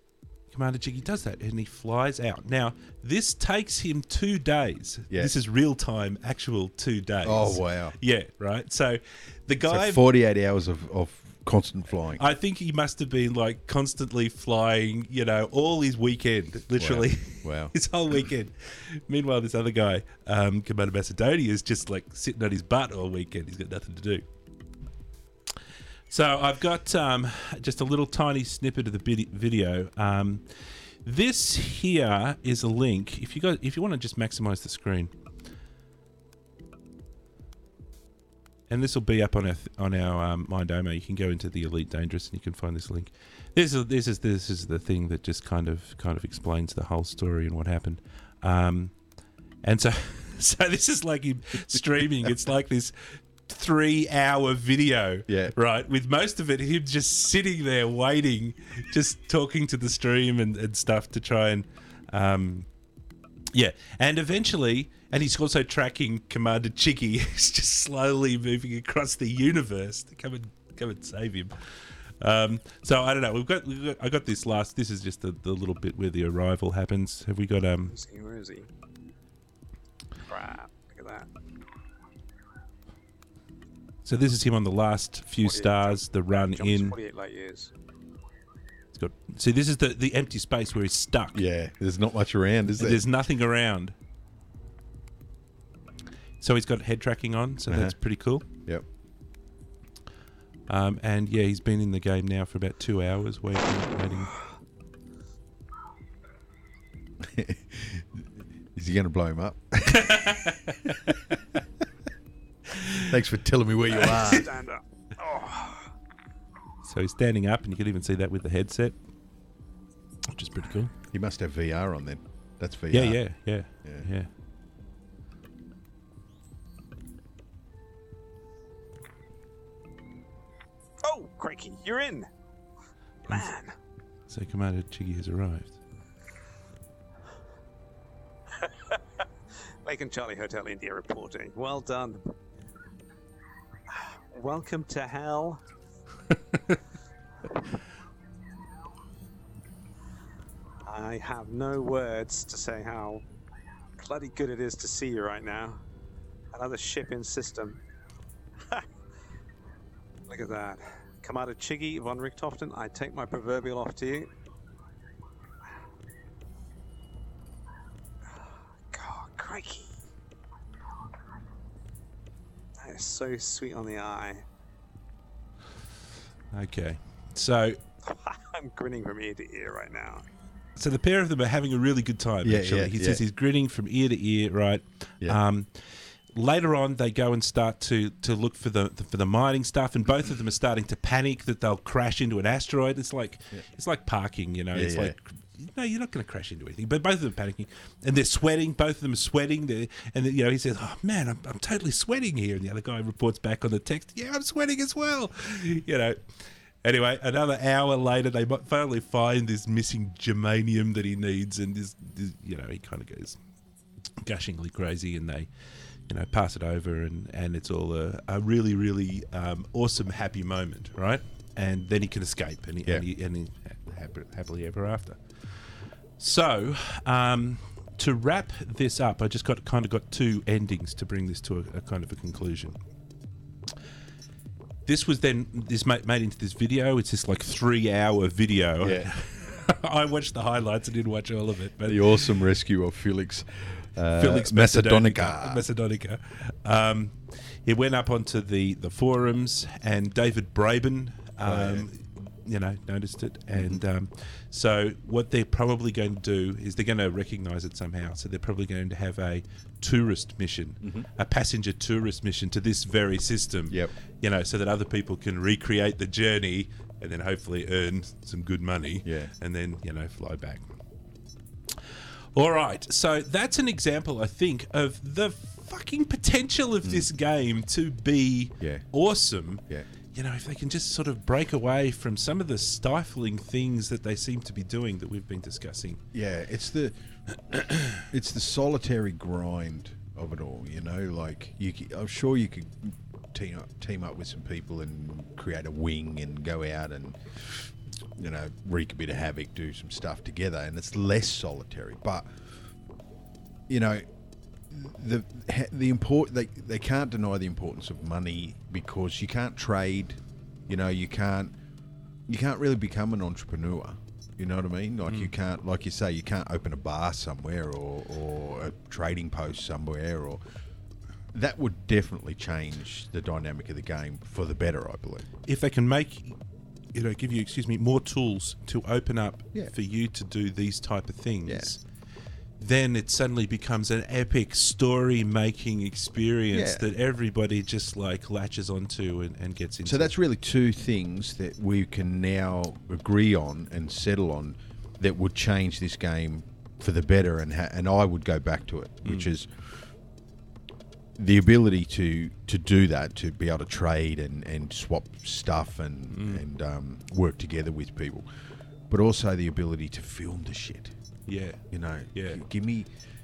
Commander Jiggy does that, and he flies out. Now this takes him two days. Yeah. This is real time, actual two days. Oh, wow. Yeah, right. So the guy So 48 hours of, of constant flying. I think he must have been like constantly flying, you know, all his weekend, literally. Wow. his whole weekend. Meanwhile, this other guy, um, Commander Macedonia, is just like sitting on his butt all weekend. He's got nothing to do. So I've got um, just a little tiny snippet of the vid- video. Um, this here is a link. If you go, if you want to just maximize the screen, and this will be up on our on our um, Mind Omo. You can go into the Elite Dangerous and you can find this link. This is this is this is the thing that just kind of kind of explains the whole story and what happened. Um, and so so this is like him streaming. It's like this three hour video Yeah. right with most of it him just sitting there waiting just talking to the stream and, and stuff to try and um, yeah, and eventually, and he's also tracking Commander Chicky. He's just slowly moving across the universe to come and come and save him. Um, so I don't know. We've got, we've got. I got this last. This is just the, the little bit where the arrival happens. Have we got um? Where's he? Where is he? Crap! Look at that. So this is him on the last few What is- stars. The run Jumps in. 48 light years. It's got, see, this is the the empty space where he's stuck. Yeah. There's not much around, is there? There's nothing around. So he's got head tracking on. So Uh-huh. that's pretty cool. Yep. Um, and yeah, he's been in the game now for about two hours waiting. waiting. Is he going to blow him up? Thanks for telling me where you are. Stand up. Oh, So he's standing up, and you can even see that with the headset, which is pretty cool. He must have VR on then. That's VR. Yeah, yeah, yeah, yeah. Yeah. oh, crikey! You're in. Man, So Commander Chiggy has arrived. Lake and Charlie Hotel India reporting. Well done. Welcome to hell. I have no words to say how bloody good it is to see you right now. Another ship in system. Look at that. Commander Chiggy von Richthofen, I take my proverbial off to you. God, Oh, crikey. That is so sweet on the eye. Okay. So, I'm grinning from ear to ear right now. so the pair of them are having a really good time. Yeah, actually, yeah, he says yeah. he's grinning from ear to ear. Right. Yeah. Um, later on, they go and start to to look for the for the mining stuff, and both of them are starting to panic that they'll crash into an asteroid. It's like it's like parking, you know. Yeah, it's yeah. like no, you're not going to crash into anything. But both of them are panicking, and they're sweating. Both of them are sweating. They're, and you know, he says, "Oh man, I'm, I'm totally sweating here." And the other guy reports back on the text, "Yeah, I'm sweating as well." You know. Anyway, another hour later, they might finally find this missing germanium that he needs, and this, this you know, he kind of goes gushingly crazy and they you know pass it over and and it's all a, a really really um, awesome happy moment right and then he can escape and he, and, Yeah. he, and he happy, happily ever after so um to wrap this up i just got kind of got two endings to bring this to a, a kind of a conclusion this was then this made, made into this video it's this like three hour video Yeah. i watched the highlights i didn't watch all of it but The awesome rescue of Felix. Uh, Felix Macedonica. Macedonica. Macedonica. Um, it went up onto the, the forums, and David Braben um, you know, noticed it. And um, so what they're probably going to do is they're going to recognize it somehow. So they're probably going to have a tourist mission, a passenger tourist mission to this very system. Yep. You know, so that other people can recreate the journey and then hopefully earn some good money. Yeah. And then, you know, fly back. All right, so that's an example, I think, of the fucking potential of this game to be Hmm. Yeah. awesome. Yeah. You know, if they can just sort of break away from some of the stifling things that they seem to be doing that we've been discussing. Yeah, it's the it's the solitary grind of it all. You know, like you, c- I'm sure you could team up team up with some people and create a wing and go out and you know wreak a bit of havoc, do some stuff together, and it's less solitary. But you know, the the import they they can't deny the importance of money because you can't trade. You know, you can't you can't really become an entrepreneur. You know what I mean? Like you can't, like you say, you can't open a bar somewhere or, or a trading post somewhere, or that would definitely change the dynamic of the game for the better, I believe. If they can make, you know, give you, excuse me, more tools to open up Yeah. for you to do these type of things. Then it suddenly becomes an epic story making experience Yeah. that everybody just like latches onto and, and gets into. So that's really two things that we can now agree on and settle on that would change this game for the better, and ha- and I would go back to it, which is the ability to to do that, to be able to trade and, and swap stuff and and um, work together with people, but also the ability to film the shit. yeah. You know, Yeah. Give me,